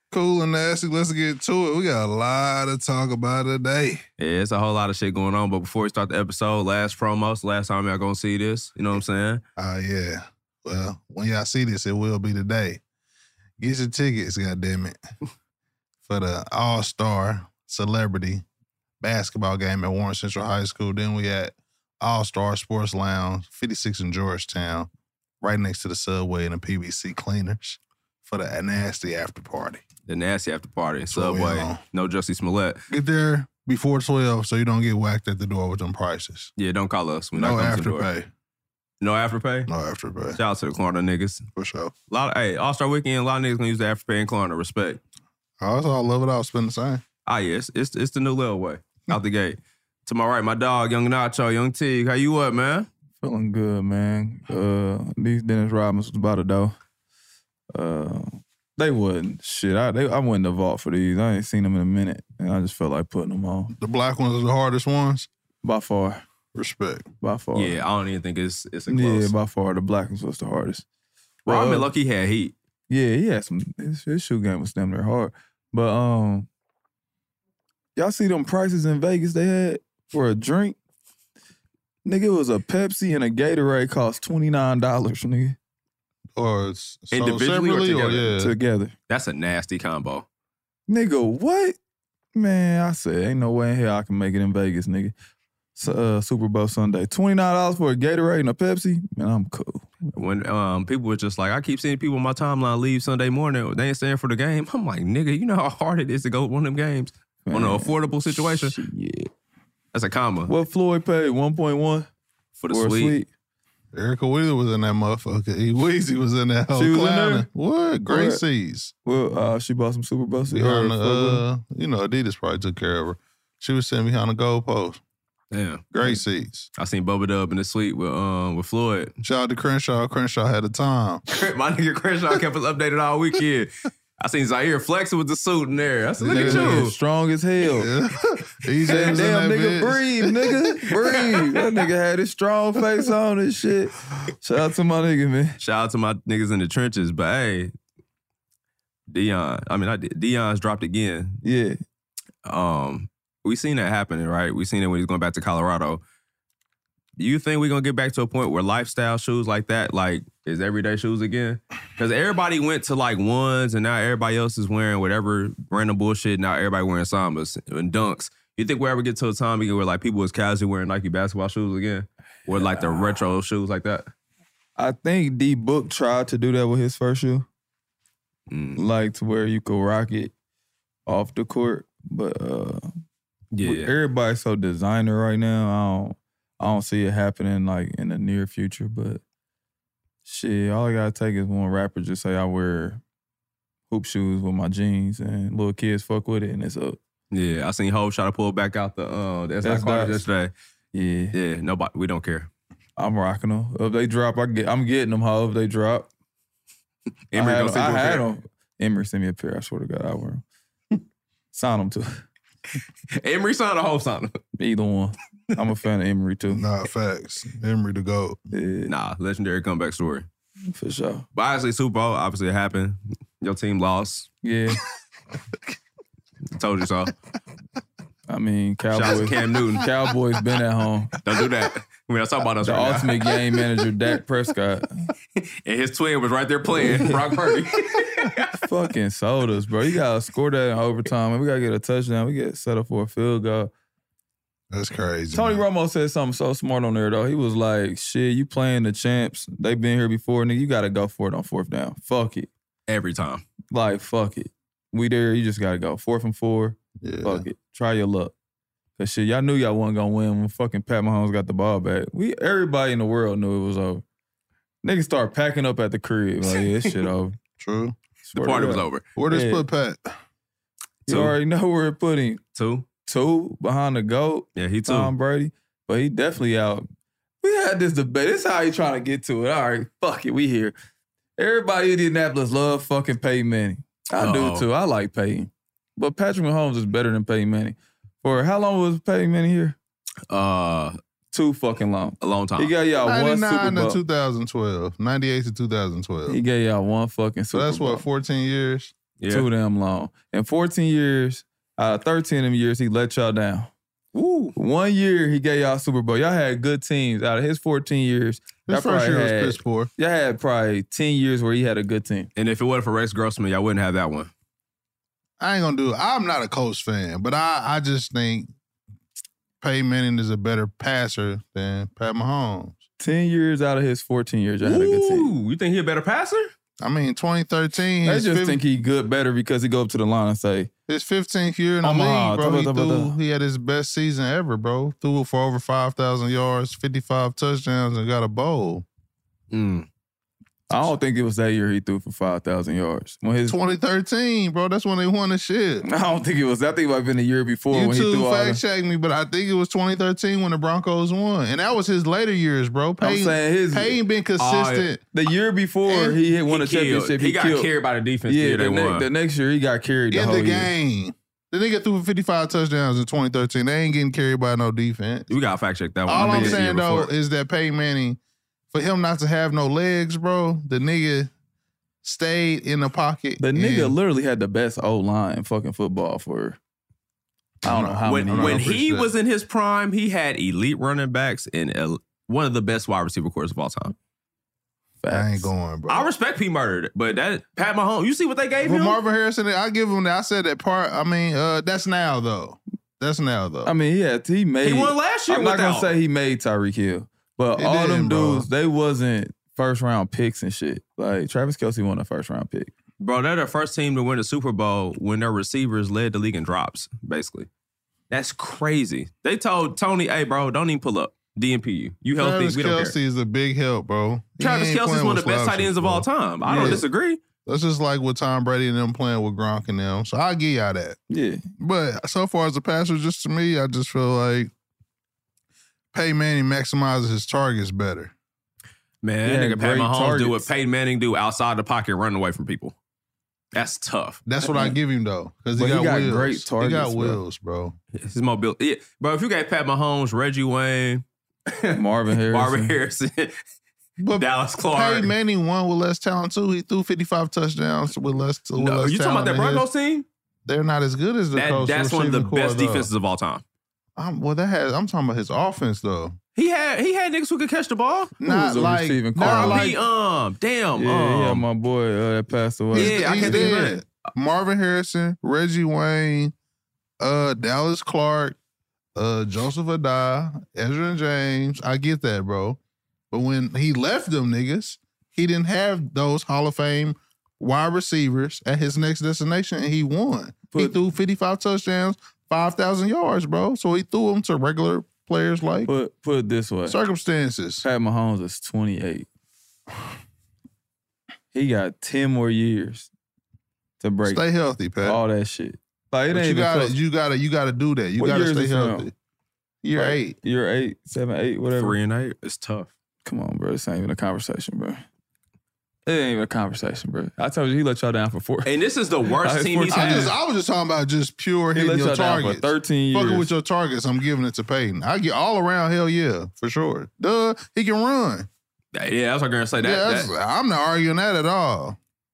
Cool and nasty. Let's get to it. We got a lot to talk about today. Yeah, it's a whole lot of shit going on. But before we start the episode, last promos, last time y'all gonna see this. You know what I'm saying? Oh yeah. Well, when y'all see this, it will be today. Get your tickets, goddamn it, for the All Star Celebrity Basketball Game at Warren Central High School. Then we at All Star Sports Lounge, 56 in Georgetown, right next to the subway and the PBC Cleaners for the nasty after party. The nasty after party, what we Subway, on. no Jussie Smollett. Get there before 12 so you don't get whacked at the door with them prices. Yeah, don't call us. We No not coming to the door. afterpay. No afterpay. No afterpay. Shout out to the corner niggas. For sure. A lot of hey, All Star Weekend, a lot of niggas gonna use the afterpay and corner. Respect. Also, I love it. I'll spend the same. Ah, yeah, it's it's, it's the new little way Hmm. out the gate. To my right, my dog, Young Nacho, Young Teague. How you up, man? Feeling good, man. Uh, these Dennis Rodmans was about to though. Uh, they wouldn't shit. I they, I went in the vault for these. I ain't seen them in a minute, and I just felt like putting them on. The black ones are the hardest ones. By far, Respect. by far. Yeah, I don't even think it's it's a yeah. close. By far, the black ones was the hardest. But, Rodman uh, Lucky had heat. Yeah, he had some. His, his shoe game was damn near hard. But um, y'all see them prices in Vegas they had for a drink. Nigga, it was a Pepsi and a Gatorade cost twenty nine dollars, nigga, Or it's so Individually or separately together? yeah. together. That's a nasty combo. Nigga, what? Man, I said, ain't no way in hell I can make it in Vegas, nigga. So, uh, Super Bowl Sunday, twenty nine dollars for a Gatorade and a Pepsi. Man, I'm cool. When um people were just like, I keep seeing people on my timeline leave Sunday morning. They ain't staying for the game. I'm like, nigga, you know how hard it is to go to one of them games on an Man, affordable situation. Yeah. That's a comma What Floyd paid one point one for the for a suite. suite. Erica Wheeler was in that motherfucker. E Weezy was in that whole She was in clowning. there? What? What? Gracie's. Well, uh, she bought some Super Bowl. suite- Behind or the, Floyd- uh, you know, Adidas probably took care of her. She was sitting behind the goalpost. Damn. Gracie's. I seen Bubba Dub in the suite with um with Floyd. Shout out to Crenshaw. Crenshaw had a time. My nigga Crenshaw kept us updated all weekend. I seen Zaire flexing with the suit in there. I said, look at Nigga, you. nigga strong as hell. Yeah. EJ Oh. Damn, was E in that nigga, bitch. breathe, nigga, breathe. That nigga had his strong face on and shit. Shout out to my nigga, man. Shout out to my niggas in the trenches, but hey, Dion. I mean, I did, Dion's dropped again. Yeah, Um, we seen that happening, right? We seen it when he's going back to Colorado. Do you think we're gonna get back to a point where lifestyle shoes like that, like, is everyday shoes again? Because everybody went to like ones, and now everybody else is wearing whatever random bullshit. Now everybody wearing sambas and dunks. You think we will ever get to a time again where like people is casually wearing Nike basketball shoes again? with like the retro shoes like that. I think D Book tried to do that with his first shoe, Mm. like to where you could rock it off the court. But uh with Yeah, everybody's so designer right now. I don't I don't see it happening like in the near future, but shit, all I gotta take is one rapper just say I wear hoop shoes with my jeans and little kids fuck with it and it's up. yeah. I seen Hov try to pull back out the uh, that's That's not cars nice. yesterday. Yeah. Yeah, nobody. We don't care. I'm rocking them. If they drop, I get I'm getting them how if they drop. Emory I had, gonna 'em. send I you a had pair. 'em. Emory sent me a pair. I swear to God, I wear them. Sign them too. Emory signed a whole sign. Either one. I'm a fan of Emory too. Nah, facts. Emory the goat. Yeah, Nah, legendary comeback story. for sure. But obviously, Super Bowl obviously it happened. Your team lost. Yeah. Told you so. I mean, Shout out to Cowboys. Cam Newton. Cowboys been at home. Don't do that. We're not talking about us. The right now. ultimate game manager, Dak Prescott. And his twin was right there playing Brock Purdy. Fucking sold us, bro. You gotta score that in overtime. And we gotta get a touchdown. We get set up for a field goal. That's crazy. Tony man. Romo said something so smart on there though. He was like, shit, you playing the champs. They've been here before, nigga. You gotta go for it on fourth down. Fuck it. Every time. Like, fuck it. We there, you just gotta go. Fourth and four. Yeah. Fuck it. Try your luck. Cause shit, y'all knew y'all wasn't gonna win when fucking Pat Mahomes got the ball back. We everybody in the world knew it was over. Niggas start packing up at the crib. Like, yeah, this shit over. True. The Swear to party was God. over. Where does Yeah. put Pat? You Two. already know where it put him. Two. Two behind the goat, Yeah, he too. Tom Brady. But he definitely out. We had this debate. This is how you trying to get to it. All right, fuck it. We here. Everybody in Indianapolis love fucking Peyton Manning. I Uh-oh. do too. I like Peyton. But Patrick Mahomes is better than Peyton Manning. For how long was Peyton Manning here? uh, Too fucking long. a long time. He got y'all one 99 Super to Bowl. 2012. 98 to 2012. He gave y'all one fucking so Super that's Bowl. what, 14 years? yeah. Too damn long. And 14 years, out of 13 of them years, he let y'all down. Woo. One year he gave y'all Super Bowl. Y'all had good teams. Out of his 14 years, His That first probably year was had- piss poor. y'all had probably 10 years where he had a good team. And if it wasn't for Rex Grossman, y'all wouldn't have that one. I ain't gonna do it. I'm not a Colts fan, but I, I just think Peyton Manning is a better passer than Pat Mahomes. 10 years out of his 14 years, y'all had a good team. Ooh, you think he a better passer? I mean, 2013, They his, just fif- think he good better because he go up to the line and say, his 15th year in the Omaha, league, bro. talk He, about- talk about threw- that. he had his best season ever, bro. Threw for over 5,000 yards, 55 touchdowns, and got a bowl. Mm. I don't think it was that year he threw for 5,000 yards. When his, 2013, bro. That's when they won the shit. I don't think it was. I think it might have been the year before You when he two threw all the, fact check me, but I think it was 2013 when the Broncos won, and that was his later years, bro. I'm Payne, saying his Payne been consistent. the year before And he hit won He a championship. killed. He, got killed. carried by the defense. Yeah, Yeah, they the, ne- won. the next year he got carried the in whole the year. game. The nigga threw for 55 touchdowns in 2013. They ain't getting carried by no defense. we got to fact check that one. All I I'm think it's the year saying though before. is that Peyton Manning, for him not to have no legs, bro, the nigga stayed in the pocket. The nigga and- literally had the best O line in fucking football for I don't know how many. when, when years. he appreciate was in his prime, he had elite running backs and el- one of the best wide receiver cores of all time. I ain't Facts. going, bro. I respect P. Murder, but that Pat Mahomes, you see what they gave But him? Marvin Harrison, I give him that. I said that part. I mean, uh, that's now though. That's now though. I mean, yeah, he made. he won last year I'm not gonna without- say he made Tyreek Hill, but He all didn't, them bro. dudes they wasn't first round picks and shit. Like Travis Kelsey won a first round pick. Bro, they're the first team to win the Super Bowl when their receivers led the league in drops, basically. That's crazy. They told Tony, hey, bro, don't even pull up. DNP you. You healthy. Travis we don't Kelsey is a big help, bro. He care. Travis ain't Kelsey's playing one of with the best tight slouches, ends of bro. all time. I don't Yeah. disagree. That's just like with Tom Brady and them playing with Gronk and them. So I give y'all that. Yeah, But so far as the passer, just to me, I just feel like Peyton Manning maximizes his targets better. Man, Yeah, that nigga Pat great Mahomes do what targets. Peyton Manning do outside the pocket, running away from people. That's tough. That's what I give him though, because he, Mm-hmm. But he got got wheels. great He got targets, bro. wheels, bro. His mobility. Yeah. Bro, if you got Pat Mahomes, Reggie Wayne, Marvin Harrison. Marvin Harrison, But Dallas Clark. Peyton Manning won with less talent too. He threw fifty-five touchdowns with less. With No, less you talking about talent that than Broncos his. team? They're not as good as the That, Colts that's one of the receiving best core, though. defenses of all time. I'm, well, that has. I'm talking about his offense though. He had he had niggas who could catch the ball. Not was a like, receiving not core? like he, um, damn, Yeah, um, yeah, my boy uh, that passed away. Yeah, I he's can't think of dead. none. Marvin Harrison, Reggie Wayne, uh, Dallas Clark, uh, Joseph Adai, Ezra and James. I get that, bro. But when he left them niggas, he didn't have those Hall of Fame wide receivers at his next destination, and he won. he But- threw 55 touchdowns, 5,000 yards, bro. So he threw them to regular players like Put put it this way. circumstances. Pat Mahomes is 28. He got 10 more years to break Stay healthy, Pat. all that shit. Like it ain't But you even gotta, close. you gotta, you gotta do that. You What gotta year is stay this now? healthy. You're Like, eight. You're eight, seven, eight, whatever. Three and eight. It's tough. Come on, bro. This ain't even a conversation, bro. It ain't even a conversation, bro. I told you he let y'all down for four. And this is the All worst right, team he's I Yeah. just, had. I was just talking about just pure He hitting let your y'all down for targets. 13 years. Fucking with your targets, I'm giving it to Peyton. I get all around. Hell yeah, for sure. Duh, he can run. Yeah, that's what I'm gonna say. That, yeah, that- that's- I'm not arguing that at all.